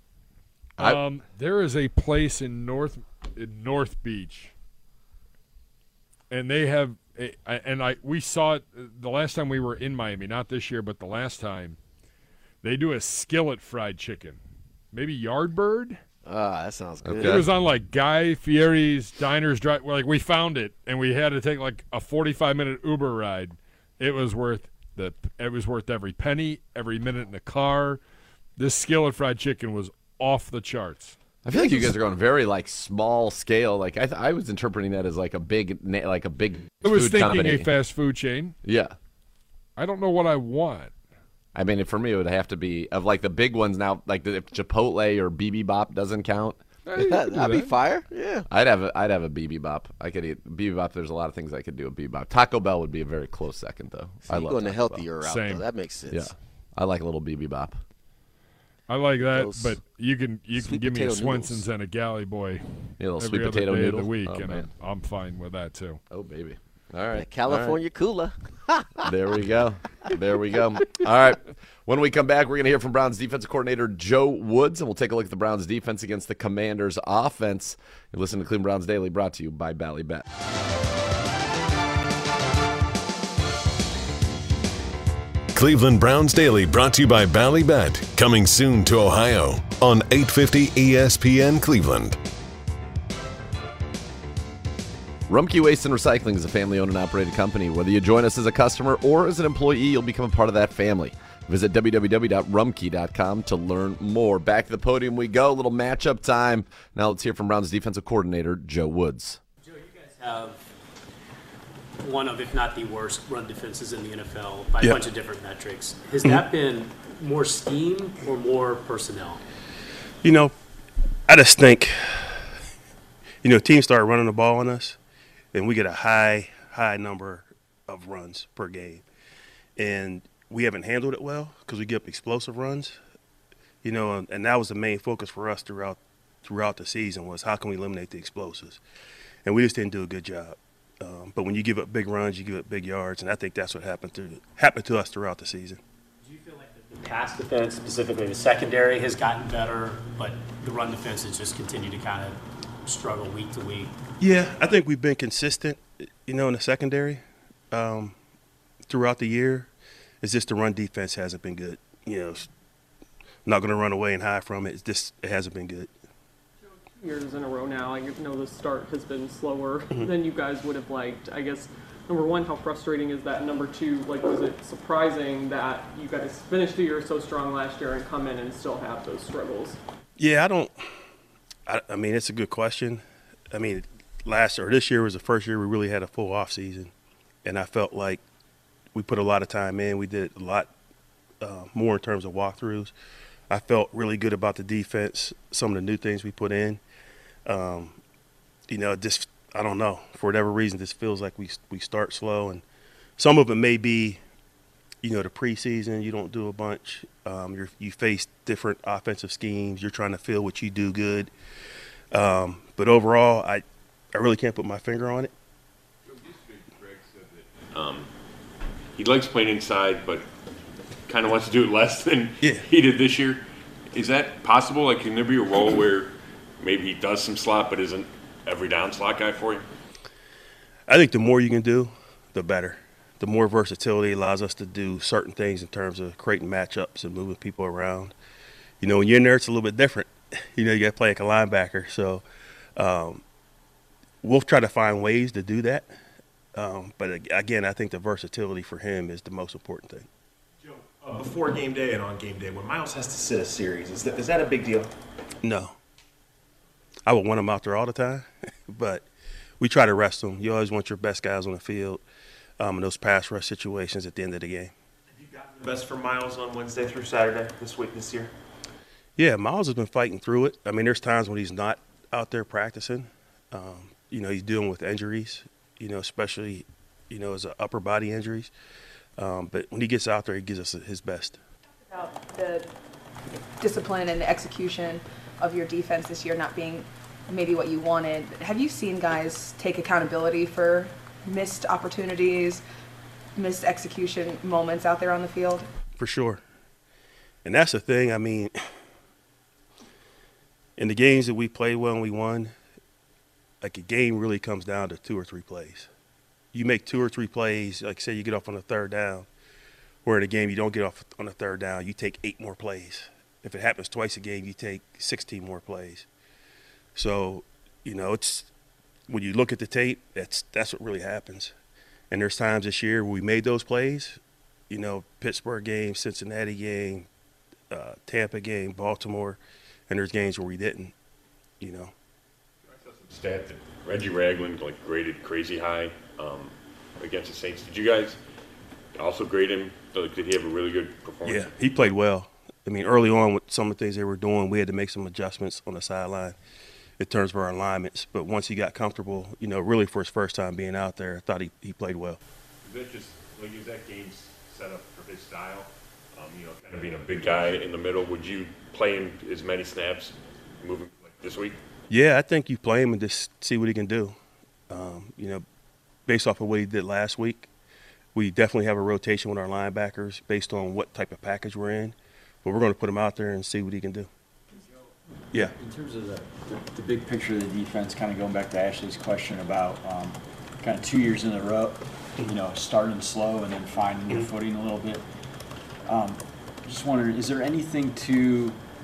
I- Um, there is a place in North in North Beach, and they have, a, and I we saw it the last time we were in Miami, not this year, but the last time. They do a skillet fried chicken, maybe Yardbird. Ah, that sounds good. It was on like Guy Fieri's Diners Drive. Like we found it, and we had to take like a forty-five minute Uber ride. It was worth the. It was worth every penny, every minute in the car. This skillet fried chicken was off the charts. I feel like you guys are going very like small scale. Like I, th- I was interpreting that as like a big, na- like a big. I was food thinking company. a fast food chain. Yeah. I don't know what I want. I mean, for me, it would have to be of like the big ones now. Like if Chipotle or Bibibop doesn't count, uh, That'd be fire. Yeah. I'd have a, I'd have a Bibibop. I could eat Bibibop. There's a lot of things I could do with Bibibop. Taco Bell would be a very close second, though. So I you're love going the Taco Bell. healthier route, though. Same. That makes sense. Yeah, I like a little Bibibop. I like that, Those but you can you can give me a potato Swenson's and a Galley Boy Yeah, a little every sweet other potato day noodle. of the week, Oh, and man. I'm, I'm fine with that too. Oh baby, all right, California cooler. there we go. There we go. All right. When we come back, we're going to hear from Browns defensive coordinator Joe Woods, and we'll take a look at the Browns defense against the Commanders offense. You listen to Cleveland Browns Daily, brought to you by Ballybet. Cleveland Browns Daily brought to you by Ballybet. Coming soon to Ohio on 850 ESPN Cleveland. Rumpke Waste and Recycling is a family owned and operated company. Whether you join us as a customer or as an employee, you'll become a part of that family. Visit www.rumpke.com to learn more. Back to the podium we go. A little matchup time. Now let's hear from Browns defensive coordinator Joe Woods. Joe, you guys have one of, if not the worst, run defenses in the NFL by a bunch of different metrics. Has Mhm. that been more scheme or more personnel? You know, I just think, you know, teams start running the ball on us, and we get a high, high number of runs per game. And we haven't handled it well because we give up explosive runs. You know, and, and that was the main focus for us throughout throughout the season was how can we eliminate the explosives, and we just didn't do a good job. Um, but when you give up big runs, you give up big yards, and I think that's what happened to happened to us throughout the season. Do you feel like the pass defense, specifically the secondary, has gotten better, but the run defense has just continued to kind of struggle week to week. Yeah, I think we've been consistent, you know, in the secondary um, throughout the year. It's just the run defense hasn't been good. You know, not going to run away and hide from it. It's just it hasn't been good. Two years in a row now. I know the start has been slower Mhm. than you guys would have liked. I guess number one, how frustrating is that? Number two, like was it surprising that you guys finished the year so strong last year and come in and still have those struggles? Yeah, I don't. I, I mean, it's a good question. I mean, last or this year was the first year we really had a full off season, and I felt like we put a lot of time in. We did a lot uh, more in terms of walkthroughs. I felt really good about the defense, some of the new things we put in. Um, you know, just I don't know for whatever reason, this feels like we we start slow, and some of it may be, you know, the preseason. You don't do a bunch. Um, you you face different offensive schemes. You're trying to feel what you do good. Um, but overall, I I really can't put my finger on it. Um, he likes playing inside, but kind of wants to do it less than he did this year. Is that possible? Like, can there be a role where maybe he does some slot, but isn't every down slot guy for you? I think the more you can do, the better. The more versatility allows us to do certain things in terms of creating matchups and moving people around. You know, when you're in there, it's a little bit different. You know, you got to play like a linebacker. So um, we'll try to find ways to do that. Um, but again, I think the versatility for him is the most important thing. Uh, before game day and on game day, when Myles has to sit a series, is that, is that a big deal? No. I would want him out there all the time, but we try to rest him. You always want your best guys on the field um, in those pass rush situations at the end of the game. The best for Myles on Wednesday through Saturday this week this year. Yeah, Myles has been fighting through it. I mean, there's times when he's not out there practicing. Um, you know, he's dealing with injuries. You know, especially you know his upper body injuries. Um, but when he gets out there, he gives us his best. about the discipline and the execution of your defense this year not being maybe what you wanted. Have you seen guys take accountability for missed opportunities, missed execution moments out there on the field? For sure. And that's the thing. I mean, in the games that we played well and we won, like a game really comes down to two or three plays. You make two or three plays, like say you get off on the third down, where in a game you don't get off on the third down, you take eight more plays. If it happens twice a game, you take 16 more plays. So, you know, it's when you look at the tape, that's that's what really happens. And there's times this year where we made those plays, you know, Pittsburgh game, Cincinnati game, uh, Tampa game, Baltimore, and there's games where we didn't, you know. Stat that Reggie Ragland like graded crazy high um, against the Saints. Did you guys also grade him? Like, did he have a really good performance? Yeah, he played well. I mean, early on with some of the things they were doing, we had to make some adjustments on the sideline in terms of our alignments. But once he got comfortable, you know, really for his first time being out there, I thought he, he played well. Is that just like is that game set up for his style? Um, you know, kind of being a big guy in the middle. Would you play him as many snaps moving like this week? Yeah, I think you play him and just see what he can do. Um, you know, based off of what he did last week, we definitely have a rotation with our linebackers based on what type of package we're in. But we're going to put him out there and see what he can do. Yeah. In terms of the, the, the big picture of the defense, kind of going back to Ashley's question about um, kind of two years in a row, you know, starting slow and then finding your footing a little bit. Um, just wondering, is there anything to,